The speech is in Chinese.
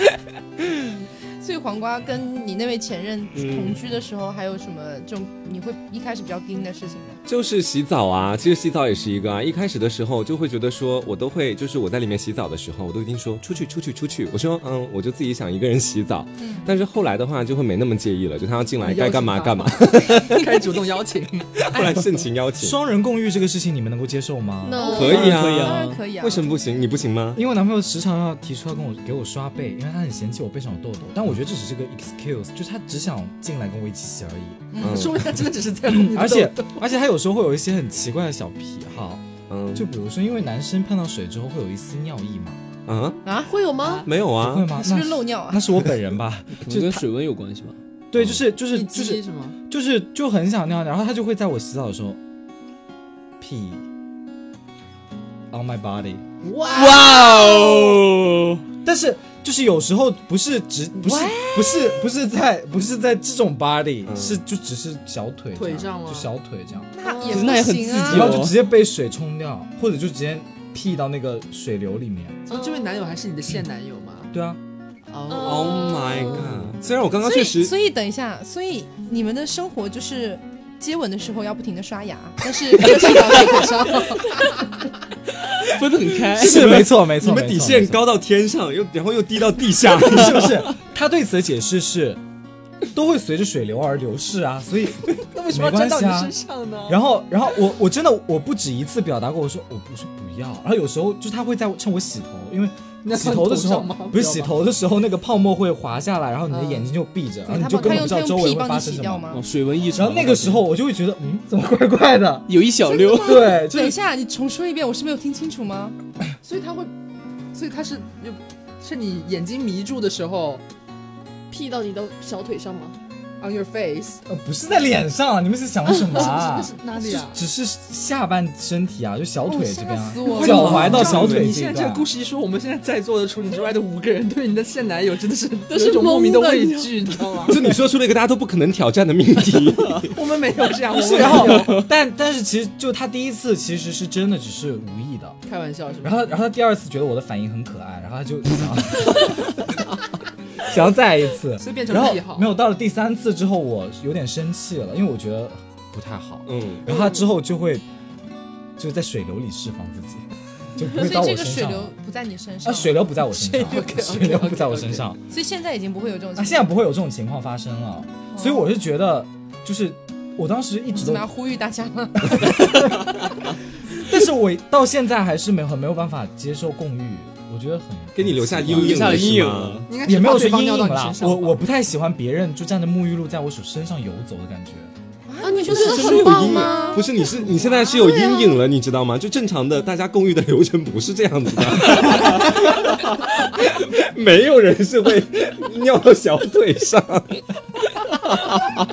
所以黄瓜跟你那位前任同居的时候，还有什么这种你会一开始比较盯的事情吗？ 就是洗澡啊，其实洗澡也是一个啊。一开始的时候就会觉得说，我都会，就是我在里面洗澡的时候，我都已经说出去出去出去。我说嗯，我就自己想一个人洗澡。但是后来的话就会没那么介意了，就他要进来你该邀请干嘛他干嘛， 开始主动邀请。后来盛情邀 请。双人共浴这个事情，你们能够接受吗？ No 可以啊当然可以当啊然。可以啊。为什么不行？你不行吗？因为我男朋友时常要提出要跟我给我刷背，因为他很嫌弃我背上有痘痘，但我觉得这只是个 excuse，就是他只想进来跟我一起洗而已。嗯说明他真的只是在乎你的嗯而且痘痘而且他有时候会有一些很奇怪的小癖好，嗯，就比如说，因为男生碰到水之后会有一丝尿意嘛，啊，会有吗？没有不会啊，吗？是不是那漏尿啊？那是我本人吧？可能跟水温有关系吧。对，就是就是一就激是是吗？就是就很想尿，然后他就会在我洗澡的时候屁 on my body，哇，哇哦，但是就是有时候不是只不是不是不是在不是在这种 body，、嗯是就只是小腿腿这样上吗就小腿这样，那其实那也也不很行刺激啊然哦。后就直接被水冲掉，或者就直接屁到那个水流里面。所以这位男友还是你的现男友吗？对啊，哦， Oh my god！虽然我刚刚所确以，实所以等一下，所以你们的生活就是接吻的时候要不停的刷牙，但 是分得很开。 是没错没你错，们底没错线没错高到天上，又然后又低到地下， 是不是？他对此的解释是，都会随着水流而流逝啊，所以那为什么要沾到你身上呢？然后，然后我我真的我不止一次表达过，我说我不是不要，然后有时候就是他会在趁我洗头，因为。洗头的时候那你头上吗不是洗头的时候，那个泡沫会滑下来，然后你的眼睛就闭着，然后你他就帮他根本不用知他道周用屁围会帮你发生洗什掉么。吗哦，？水文异常。然后那个时候我就会觉得，嗯，怎么怪怪的？ 有一小溜，对，就等一是下，你重说一遍，我是没有听清楚吗？所以他会，所以他是有，是你眼睛迷住的时候屁到你的小腿上吗？ on your face，呃不是在脸上，你们是想什么啊？ 是哪里啊？只是下半身体啊，就小腿这边、哦吓啊死我了脚踝到小你腿这现一在这个段。故事一说，我们现在在座的除你之外的五个人对你的现男友真的是都是一种莫名的懵的畏你知道惧，你知道吗？就你说出了一个大家都不可能挑战的命题。我们没有这样，我 们是，啊没有然后，但但是其实就他第一次其实是真的只是无意的，开玩笑是吧？然后然后他第二次觉得我的反应很可爱，然后他就想 想要再一次，所以变成然了后癖好没。有到了第三次之后，我有点生气了，因为我觉得不太好，嗯，然后他之后就会就在水流里释放自己，就不会到所以这我个身水上流了。不在你身上，啊，水流不在我身上，水流不在我身上，所以现在已经不会有这种那、情况。啊现在不会有这种情况发生了，所以我是觉得，就是我当时一直怎都么要，呼吁大家吗？ 但是我到现在还是没有很没有办法接受共浴，我觉得很给你留下阴影下了了阴是影吗？你应该也没有是说把阴对方尿影到你啦身，上我吧我不太喜欢别人就蘸着沐浴露在我手身上游走的感觉，啊，你不觉得是很有棒阴吗啊影，不是你是你现在是有阴影了，你知道吗？就正 常的大家共浴的流程不是这样子的， 没有人是会尿到小腿上。